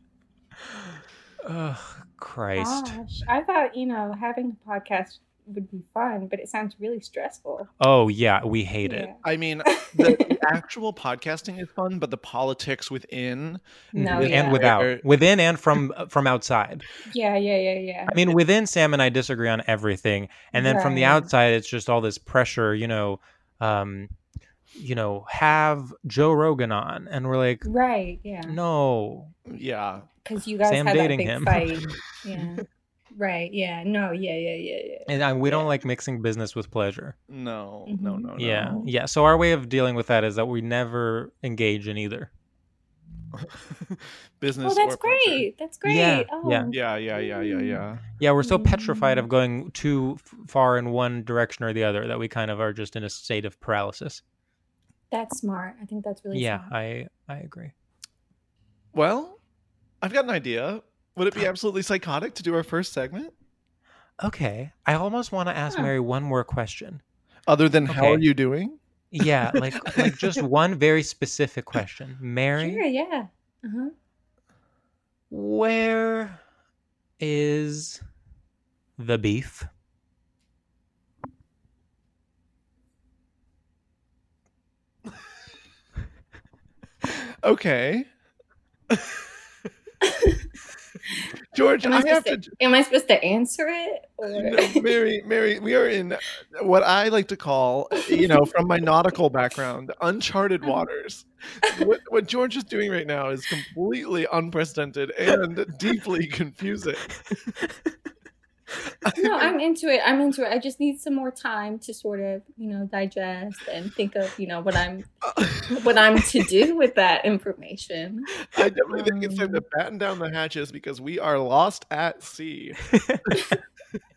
oh, Christ. Gosh, I thought, you know, having a podcast would be fun, but it sounds really stressful. Oh yeah, we hate it. I mean, the, the actual podcasting is fun, but the politics within. No, With- yeah. Mm-hmm. and without, Or- within and from uh, from outside. Yeah, yeah, yeah, yeah. I mean, within Sam and I disagree on everything, and then from the Right. outside, it's just all this pressure. You know, um, you know, have Joe Rogan on, and we're like, Right, yeah. no, Yeah. Because you guys Sam had that dating big him. fight. Yeah. Right. Yeah. No. Yeah. Yeah. Yeah. Yeah. And I, we don't Yeah. like mixing business with pleasure. No, no, Mhm. no, no. Yeah. Yeah. So our way of dealing with that is that we never engage in either. Business. Oh, that's or pleasure. great. That's great. Yeah, Oh. yeah. Yeah, yeah, yeah, yeah, yeah. Yeah, we're so petrified Mm. of going too f- far in one direction or the other that we kind of are just in a state of paralysis. That's smart. I think that's really yeah, smart. I I agree. Well, I've got an idea. Would it be absolutely psychotic to do our first segment? Okay, I almost want to ask Huh. Mary one more question. Other than how Okay. are you doing? Yeah, like like just one very specific question, Mary. Sure. Yeah. Uh-huh. Where is the beef? Okay. George, Am I, I have supposed to. to, am I supposed to answer it? Or... No, Mary, Mary, we are in what I like to call, you know, from my nautical background, uncharted waters. What, what George is doing right now is completely unprecedented and deeply confusing. no, I'm into it. I'm into it. I just need some more time to sort of, you know, digest and think of, you know, what I'm what I'm to do with that information. I definitely think it's time to batten down the hatches because we are lost at sea.